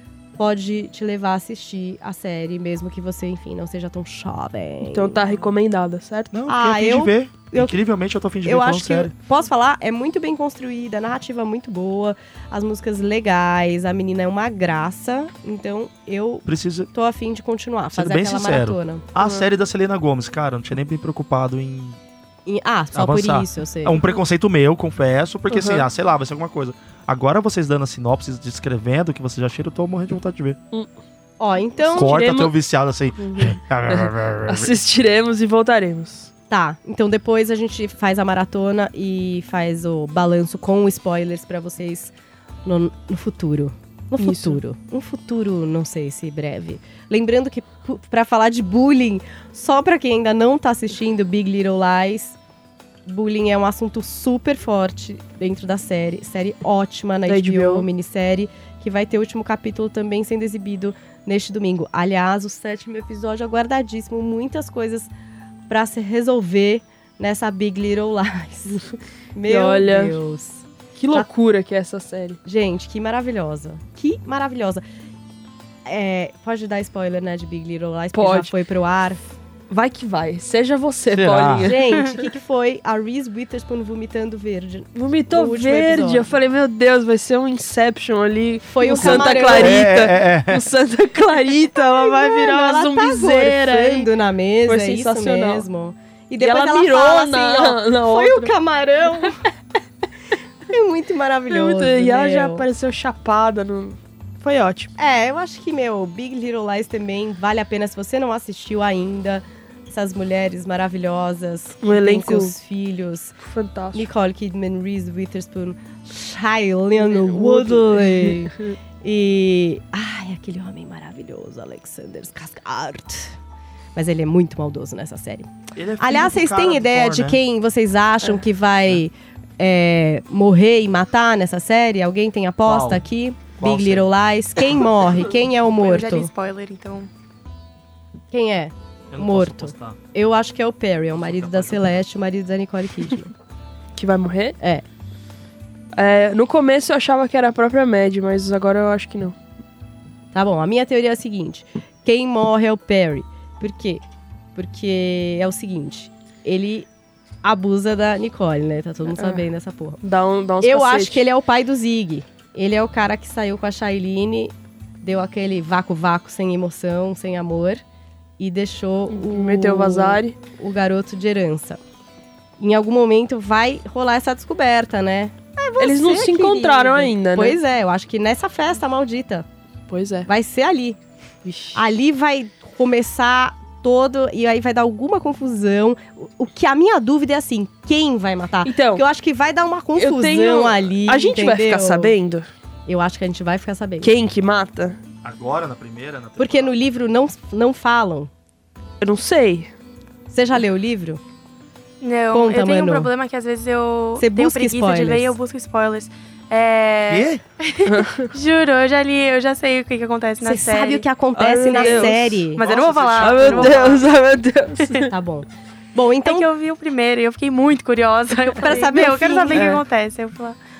pode te levar a assistir a série, mesmo que você, enfim, não seja tão jovem. Então tá recomendada, certo? Não, Ah, fiquei a fim eu- de ver. eu- Incrivelmente eu tô a fim de ver Eu falando acho que, sério. posso falar, é muito bem construída, narrativa é muito boa, as músicas legais, a menina é uma graça, então eu Precisa. tô afim de continuar, Sendo fazer bem aquela sincero. maratona. A série da Selena Gomes, cara, não tinha nem me preocupado em E- ah, só Avançar. por isso, eu sei. É um preconceito meu, confesso, porque assim, Uhum. ah, sei lá, vai ser alguma coisa. Agora vocês dando a sinopse, descrevendo o que vocês acharam, eu tô morrendo de vontade de ver. Ó, então, Uhum. Corta diremos- até o viciado assim. É, Assistiremos e voltaremos. tá. Então depois a gente faz a maratona e faz o balanço com spoilers pra vocês no, no futuro. No Isso. futuro. Um futuro, não sei se breve. Lembrando que pu- pra falar de bullying, só pra quem ainda não tá assistindo Big Little Lies, bullying é um assunto super forte dentro da série. Série ótima na Da HBO, HBO. minissérie, que vai ter o último capítulo também sendo exibido neste domingo. Aliás, o sétimo episódio aguardadíssimo, muitas coisas pra se resolver nessa Big Little Lies. Meu olha, Deus. Que loucura que é essa série. Gente, que maravilhosa. Que maravilhosa. É, pode dar spoiler, né, de Big Little Lies, porque Pode. já foi pro ar. Vai que vai. Seja você, Será? Paulinha. Gente, o que, que foi a Reese Witherspoon vomitando verde? Vomitou O último verde. episódio. Eu falei, meu Deus, vai ser um Inception ali. Foi um o Santa camarão. É, Clarita. é, é. O Santa Clarita, ela vai virar uma ela tá zumbizeira. hein? gorfando na mesa, Foi é isso sensacional. mesmo. E e depois ela, ela, mirou fala na, assim, ó, na foi o outra. camarão. é muito Foi maravilhoso, muito- E ela já meu. apareceu chapada. No... Foi ótimo. É, eu acho que, meu, Big Little Lies também vale a pena se você não assistiu ainda. Essas mulheres maravilhosas, Um tem elenco seus filhos. fantástico. Nicole Kidman, Reese Witherspoon, Shailene Woodley. e. Ai, aquele homem maravilhoso, Alexander Skarsgård. Mas ele é muito maldoso nessa série. Ele é filho Aliás, do vocês cara têm do ideia Thor, de né? quem vocês acham que vai é, morrer e matar nessa série? Alguém tem aposta Qual? aqui? Qual Big Little Lies. Quem morre? Quem é o Eu já li morto? spoiler, então. Quem é? Eu não posso morto. apostar. Eu acho que é o Perry, é o marido da capaz de- Celeste, o marido da Nicole Kidman. Que vai morrer? É. É, No começo eu achava que era a própria Mad, mas agora eu acho que não. Tá bom, a minha teoria é a seguinte: quem morre é o Perry. Por quê? Porque é o seguinte: ele abusa da Nicole, né? Tá todo Ah. mundo sabendo dessa porra. Dá, um, dá uns Eu cacete. acho que ele é o pai do Zig. Ele é o cara que saiu com a Shailene, deu aquele vácuo-vácuo sem emoção, sem amor, e deixou é o, Meteu o Vazari. o garoto de herança. Em algum momento vai rolar essa descoberta, né? Eles não Você, se encontraram querido. ainda, né? Pois é, eu acho que nessa festa maldita. Pois é. Ah, Vai ser ali. Vixe. Ali vai começar todo. E aí vai dar alguma confusão. O- O que a minha dúvida é assim: quem vai matar? Então, Porque eu acho que vai dar uma confusão tenho- ali. a gente vai entendeu? ficar sabendo Eu acho que a gente vai ficar sabendo. quem que mata? Agora, na primeira, na Porque no temporada? livro não, não falam. Eu não sei. Você já leu o livro? Não, Conta, eu tenho Manu. um problema que às vezes eu Você tenho busca preguiça de spoilers. ler e eu busco spoilers. É, Quê? juro, eu já li, eu já sei o que, que acontece na Você série. sabe o que é? acontece Ai, meu na Deus. série. Mas Nossa, eu não vou Ai, falar. eu Ah, meu não vou falar. Deus, ai, meu Deus. Tá bom. Bom, É então, que eu vi o primeiro e eu fiquei muito curiosa. Eu falei, saber "Meu, o eu quero fim." saber o que É. acontece. Eu falei,